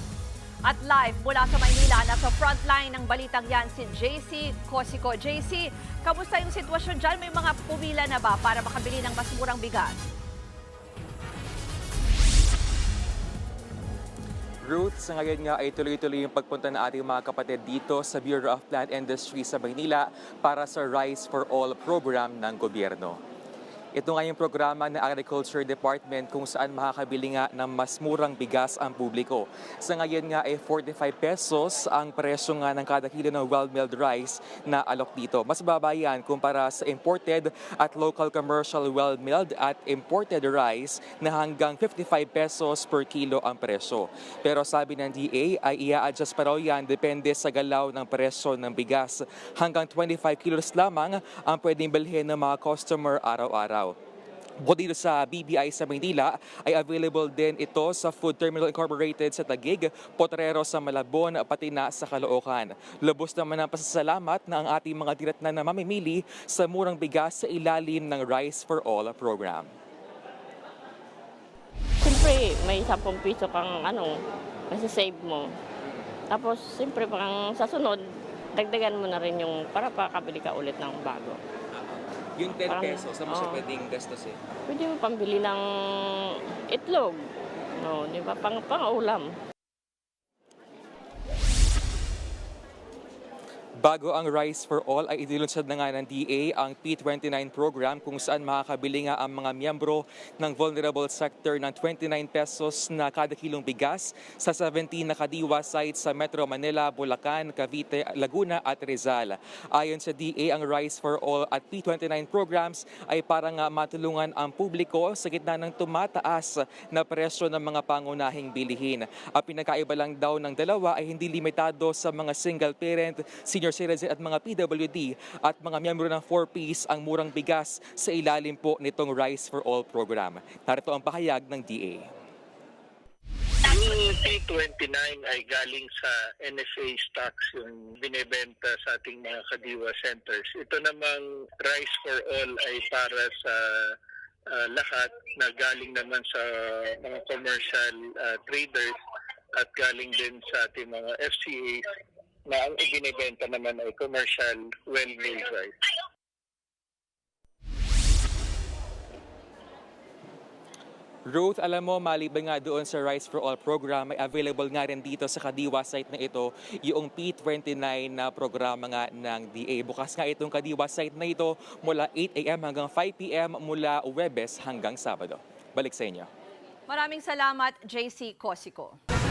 At live mula sa Maynila, nasa frontline ng balitang yan si JC Cosico. JC, kamusta yung sitwasyon dyan? May mga pumila na ba para makabili ng mas murang bigas? Ruth, sa ngayon nga ay tuloy-tuloy yung pagpunta ng ating mga kapatid dito sa Bureau of Plant Industry sa Maynila para sa Rice for All program ng gobyerno. Ito nga yung programa ng Agriculture Department kung saan makakabili nga ng mas murang bigas ang publiko. Sa ngayon nga ay 45 pesos ang presyo nga ng kada kilo ng well-milled rice na alok dito. Mas baba yan kumpara sa imported at local commercial well-milled at imported rice na hanggang 55 pesos per kilo ang presyo. Pero sabi ng DA ay i-adjust pa raw yan depende sa galaw ng presyo ng bigas. Hanggang 25 kilos lamang ang pwedeng bilhin ng mga customer araw-araw. Bukod dito sa BBI sa Maynila, ay available din ito sa Food Terminal Incorporated sa Taguig, Potrero sa Malabon, pati na sa Caloocan. Lubos naman ang pasasalamat na ang ating mga diretna na mamimili sa murang bigas sa ilalim ng Rice for All program. Siyempre, may 10 piso kang ano, save mo. Tapos, siyempre, pang sa sunod, dagdagan mo na rin yung para pakabili ka ulit ng bago. Yung 10 pesos, ano siya pwedeng gastusin? Pwede mo pambili ng itlog. No, di ba? Pang, pang ulam. Bago ang Rice for All ay inilunsad na nga ng DA ang P29 program kung saan makakabili nga ang mga miyembro ng vulnerable sector ng 29 pesos na kada kilong bigas sa 17 na kadiwa sites sa Metro Manila, Bulacan, Cavite, Laguna at Rizal. Ayon sa DA, ang Rice for All at P29 programs ay para nga matulungan ang publiko sa gitna ng tumataas na presyo ng mga pangunahing bilihin. Ang pinakaiba lang daw ng dalawa ay hindi limitado sa mga single parent, senior citizen at mga PWD at mga miyembro ng 4Ps ang murang bigas sa ilalim po nitong Rice for All program. Narito ang pahayag ng DA. Yung T29 ay galing sa NFA stocks yung binebenta sa ating mga kadiwa centers. Ito namang Rice for All ay para sa ah, lahat na galing naman sa mga commercial ah, traders at galing din sa ating mga FCAs na ang ibinebenta naman ay commercial well-milled rice. Ruth, alam mo, maliban nga doon sa Rice for All program, may available nga rin dito sa Kadiwa site na ito yung P29 na programa nga ng DA. Bukas nga itong Kadiwa site na ito mula 8 a.m. hanggang 5 p.m. mula Webes hanggang Sabado. Balik sa inyo. Maraming salamat, JC Cosico.